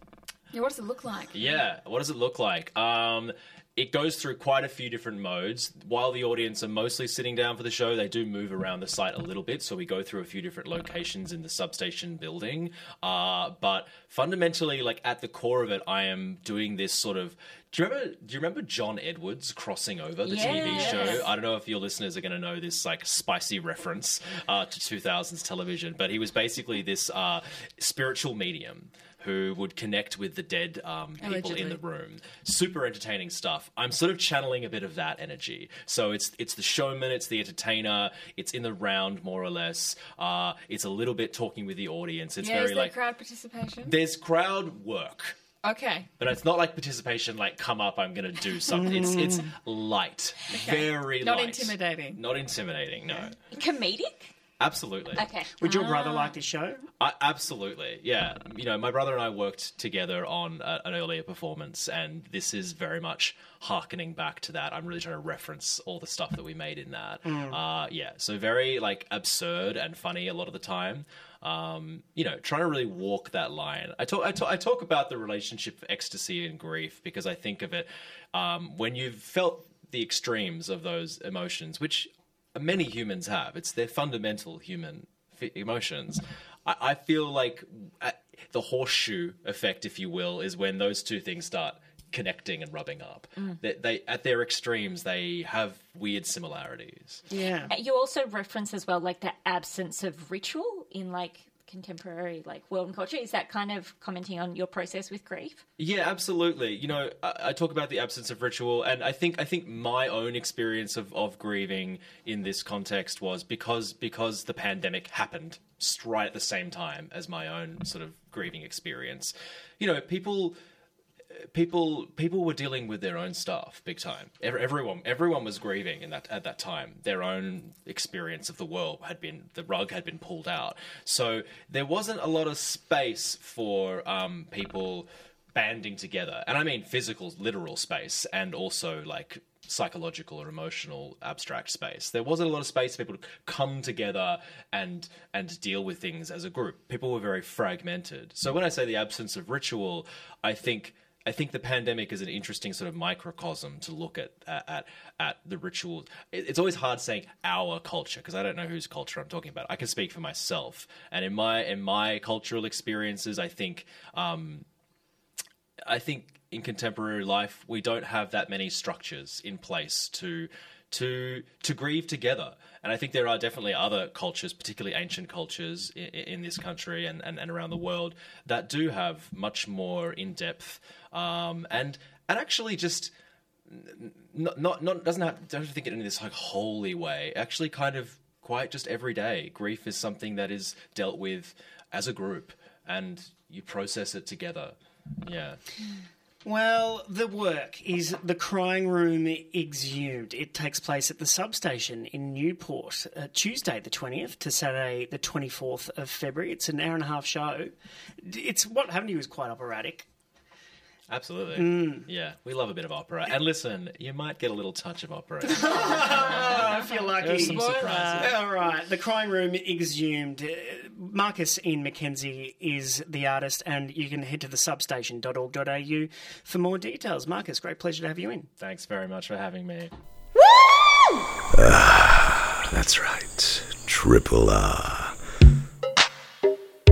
Yeah, what does it look like? Yeah, what does it look like? Um, it goes through quite a few different modes. While the audience are mostly sitting down for the show, they do move around the site a little bit. So we go through a few different locations in the substation building. Uh, but fundamentally, like at the core of it, I am doing this sort of. Do you remember? Do you remember John Edwards crossing over the TV show? I don't know if your listeners are going to know this like spicy reference uh, to 2000s television, but he was basically this uh, spiritual medium who would connect with the dead um, people Allegedly. in the room. Super entertaining stuff. I'm sort of channeling a bit of that energy. So it's it's the showman, it's the entertainer, it's in the round more or less. Uh, it's a little bit talking with the audience. It's yeah, very like crowd participation? there's crowd work. Okay. But it's not like participation, like come up, I'm going to do something. Mm. It's it's light, very Not light, intimidating. not intimidating. No, Comedic? absolutely. Okay. Would your brother ah. like this show? I, absolutely, yeah. You know, my brother and I worked together on a, an earlier performance, and this is very much harkening back to that. I'm really trying to reference all the stuff that we made in that. Mm. Uh, yeah, so very like absurd and funny a lot of the time. Um, you know, trying to really walk that line. I talk, I talk, I talk about the relationship of ecstasy and grief because I think of it um, when you've felt the extremes of those emotions, which many humans have. It's their fundamental human f- emotions. I, I feel like uh, the horseshoe effect, if you will, is when those two things start connecting and rubbing up. Mm. They, they at their extremes, they have weird similarities. Yeah. Uh, you also reference as well like the absence of ritual in like contemporary like world and culture. Is that kind of commenting on your process with grief? Yeah, absolutely. You know, I, I talk about the absence of ritual, and I think I think my own experience of, of grieving in this context was because because the pandemic happened s- right at the same time as my own sort of grieving experience. You know, people people people were dealing with their own stuff big time. Everyone everyone was grieving in that at that time. Their own experience of the world had been the rug had been pulled out. So there wasn't a lot of space for um, people banding together, and I mean physical, literal space, and also like psychological or emotional abstract space. There wasn't a lot of space for people to come together and and deal with things as a group. People were very fragmented. So when I say the absence of ritual, I think I think the pandemic is an interesting sort of microcosm to look at at at the rituals. It's always hard saying our culture because I don't know whose culture I'm talking about. I can speak for myself, and in my in my cultural experiences, I think. Um, I think in contemporary life we don't have that many structures in place to to to grieve together. And I think there are definitely other cultures, particularly ancient cultures in, in this country and, and, and around the world, that do have much more in depth um, and and actually just not not, not doesn't have don't think it in this like holy way. Actually, kind of quite just every day. Grief is something that is dealt with as a group, and you process it together. Yeah. Well, the work is The Crying Room Exhumed. It takes place at the substation in Newport, uh, Tuesday the 20th to Saturday the 24th of February. It's an hour and a half show. It's what happened to you was quite operatic. Absolutely. Mm. Yeah, we love a bit of opera. And listen, you might get a little touch of opera. I feel lucky. There's some surprises. All right, The Crying Room Exhumed. Marcus Ian McKenzie is the artist, and you can head to the substation.org.au for more details. Marcus, great pleasure to have you in. Thanks very much for having me. woo ah, That's right. Triple R.